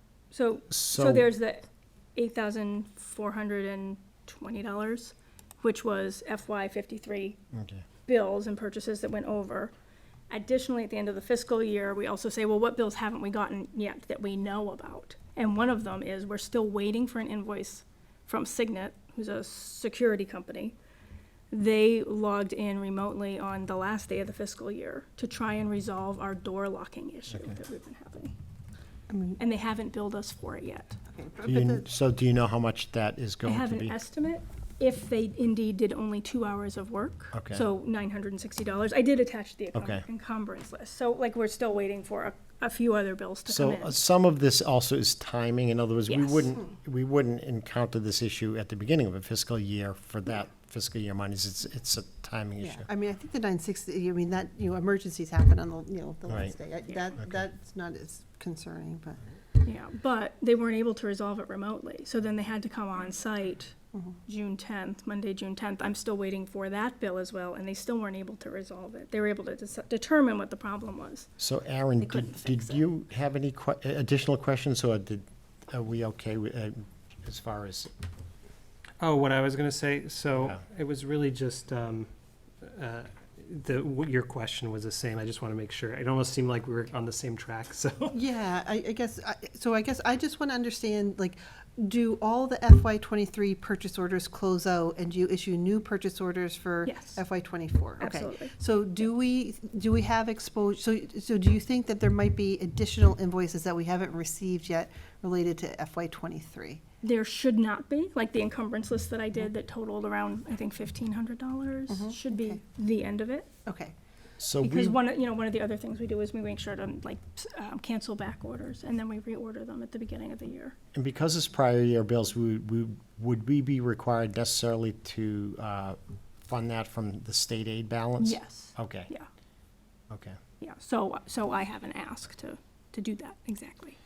so so, So- there's the eight thousand four hundred and twenty dollars, which was FY fifty three okay, bills and purchases that went over. Additionally, at the end of the fiscal year, we also say, well, what bills haven't we gotten yet that we know about? And one of them is we're still waiting for an invoice from Signet, who's a security company. They logged in remotely on the last day of the fiscal year to try and resolve our door locking issue that we've been having. And they haven't billed us for it yet. okay. Do But you- the- so do you know how much that is I going have to an be? estimate if they indeed did only two hours of work. Okay. So nine hundred and sixty dollars. I did attach the encum- Okay. encumbrance list. So like we're still waiting for a, a few other bills to So come uh, in. some of this also is timing, in other words, we Yes. wouldn't, we wouldn't encounter this issue at the beginning of a fiscal year for that fiscal year monies, it's, it's a timing Yeah, issue. I mean, I think the nine sixty, I mean, that, you know, emergencies happen on the, you know, the last Right. day. I- That, that's not as concerning, but, Yeah, but they weren't able to resolve it remotely. So then they had to come on site June tenth, Monday, June tenth. I'm still waiting for that bill as well, and they still weren't able to resolve it. They were able to dis- determine what the problem was. So Aaron, They did, couldn't fix did it. you have any que- additional questions, or did, are we okay with, uh, as far as Oh, what I was gonna say, so Yeah. it was really just, um, uh, the, what your question was the same, I just wanna make sure. It almost seemed like we were on the same track, so. yeah, I, I guess, I- so I guess I just want to understand, like, do all the FY twenty-three purchase orders close out and do you issue new purchase orders for Yes. FY twenty-four? Absolutely. So do we, do we have exposure, so, so do you think that there might be additional invoices that we haven't received yet related to FY twenty-three? there should not be, like the encumbrance list that I Mm-hmm. did that totaled around, I think fifteen hundred dollars, should be okay. the end of it. Okay, So we, Because one, of you know, one of the other things we do is we make sure to like s- um, cancel back orders and then we reorder them at the beginning of the year. and because it's prior year bills, we, we, would we be required necessarily to, uh, fund that from the state aid balance? Yes, Okay, yeah, okay, yeah. So, so I haven't asked to, to do that, exactly.